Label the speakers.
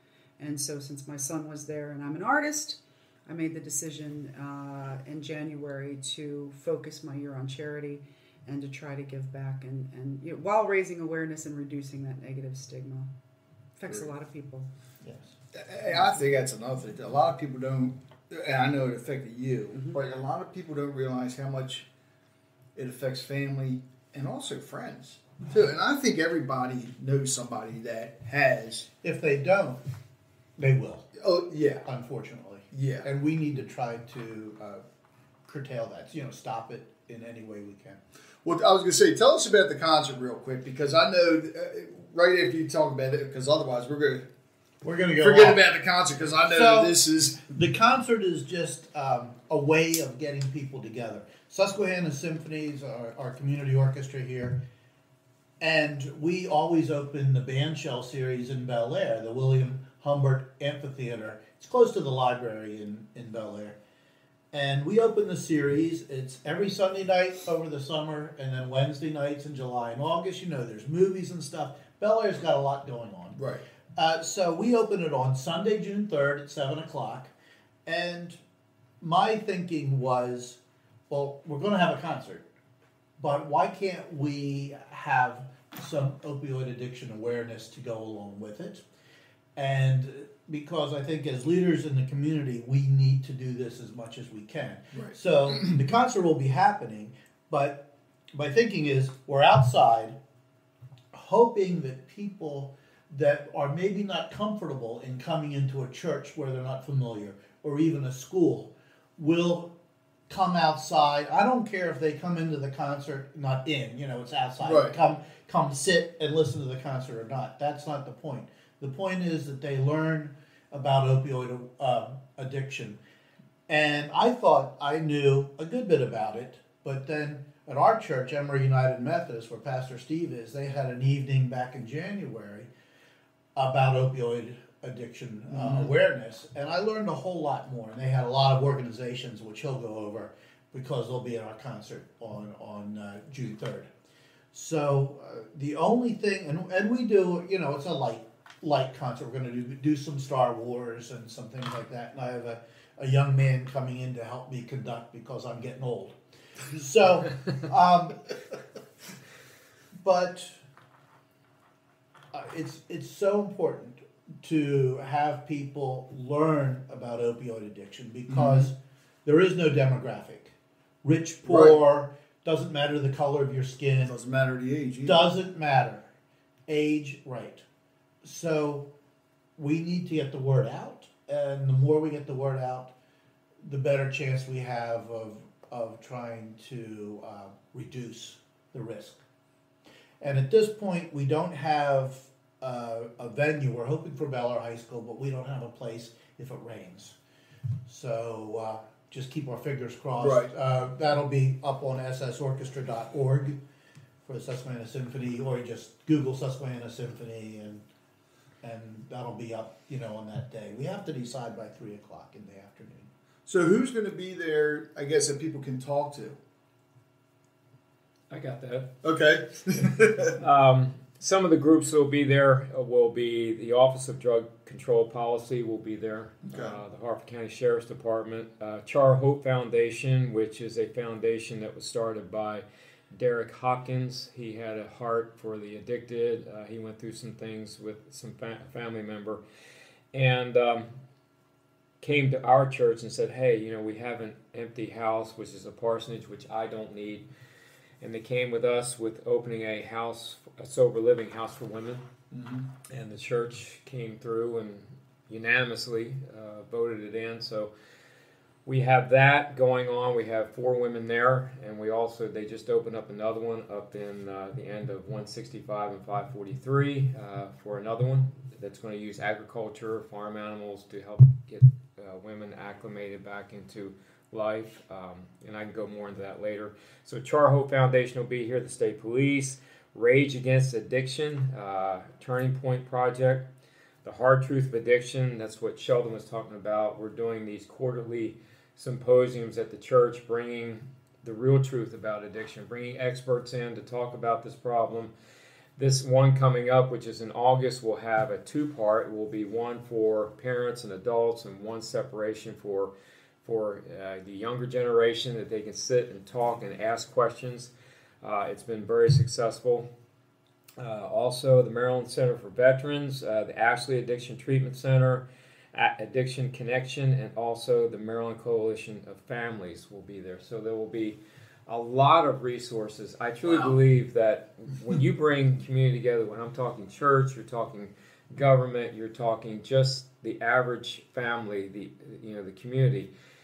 Speaker 1: And so, since my son was there, and I'm an artist, I made the decision uh, in January to focus my year on charity and to try to give back and, and you know, while raising awareness and reducing that negative stigma. Affects a lot of people.
Speaker 2: yes.
Speaker 3: I think that's another thing. A lot of people don't, and I know it affected you,
Speaker 1: Mm-hmm.
Speaker 3: but a lot of people don't realize how much it affects family and also friends too. And I think everybody knows somebody that has.
Speaker 2: If they don't, they will.
Speaker 3: Oh yeah,
Speaker 2: Unfortunately.
Speaker 3: Yeah.
Speaker 2: And we need to try to uh, curtail that. You know, stop it in any way we can.
Speaker 3: Well, I was going to say, tell us about the concert real quick because I know uh, right after you talk about it, because otherwise we're going to
Speaker 2: We're going to go.
Speaker 3: forget
Speaker 2: off.
Speaker 3: about the concert because I know
Speaker 2: So-
Speaker 3: this is
Speaker 2: The concert is just um, a way of getting people together. Susquehanna Symphonies, our, our community orchestra here, and we always open the band shell series in Bel Air, the William Humbert Amphitheater. It's close to the library in, in Bel Air. And we open the series. It's every Sunday night over the summer, and then Wednesday nights in July and August. You know, there's movies and stuff. Bel Air's got a lot going on.
Speaker 3: right.
Speaker 2: Uh, so we open it on Sunday, June 3rd at 7 o'clock. And my thinking was, well, we're going to have a concert, but why can't we have some opioid addiction awareness to go along with it? And because I think as leaders in the community, we need to do this as much as we can.
Speaker 3: Right.
Speaker 2: So the concert will be happening, but my thinking is we're outside hoping that people that are maybe not comfortable in coming into a church where they're not familiar or even a school will come outside. I don't care if they come into the concert not in, you know, it's outside.
Speaker 3: Right.
Speaker 2: Come come sit and listen to the concert or not. That's not the point. The point is that they learn about opioid uh, addiction. And I thought I knew a good bit about it, but then at our church, Emory United Methodist, where Pastor Steve is, they had an evening back in January about opioid addiction uh, awareness, and I learned a whole lot more. And they had a lot of organizations, which he'll go over because they'll be at our concert on on uh, June third. So uh, the only thing, and, and we do, you know, it's a light light concert. We're going to do do some Star Wars and some things like that. And I have a, a young man coming in to help me conduct because I'm getting old. So, um, but uh, it's it's so important to have people learn about opioid addiction because there is no demographic. Rich, poor, doesn't matter the color of your skin.
Speaker 3: doesn't matter the age. either.
Speaker 2: Doesn't matter. Age, right. So we need to get the word out. And the more we get the word out, the better chance we have of, of trying to uh, reduce the risk. And at this point, we don't have uh, a venue. We're hoping for Air High School, but we don't have a place if it rains. So uh, just keep our fingers crossed.
Speaker 3: Right.
Speaker 2: Uh, that'll be up on ssorchestra.org for the Susquehanna Symphony, or just Google Susquehanna Symphony, and and that'll be up, you know, on that day. We have to decide by three o'clock in the afternoon.
Speaker 3: So who's going to be there? I guess that people can talk to.
Speaker 4: I got that.
Speaker 3: Okay.
Speaker 4: Um, some of the groups that will be there uh, will be the Office of Drug Control Policy will be there,
Speaker 3: Okay.
Speaker 4: uh, the Harford County Sheriff's Department, uh, Char Hope Foundation, which is a foundation that was started by Derek Hopkins. He had a heart for the addicted. Uh, he went through some things with some fa- family member, and um, came to our church and said, "Hey, you know, we have an empty house, which is a parsonage, which I don't need." And they came with us with opening a house, a sober living house for women, and the church came through and unanimously uh, voted it in. So we have that going on. We have four women there, and we also they just opened up another one up in uh, the end of 165 and 543 uh, for another one that's going to use agriculture, farm animals to help get uh, women acclimated back into life. Um, and I can go more into that later. So Char Hope Foundation will be here. The state police, Rage Against Addiction, uh, Turning Point Project, the Hard Truth of Addiction. That's what Sheldon was talking about. We're doing these quarterly symposiums at the church, bringing the real truth about addiction, bringing experts in to talk about this problem. This one coming up, which is in August, will have a two part. It will be one for parents and adults, and one separation for for uh, the younger generation that they can sit and talk and ask questions. Uh, it's been very successful. Uh, also, the Maryland Center for Veterans, uh, the Ashley Addiction Treatment Center, Addiction Connection, and also the Maryland Coalition of Families will be there. So there will be a lot of resources. I truly believe that when you bring community together, when I'm talking church, you're talking government, you're talking just the average family, the you know the community.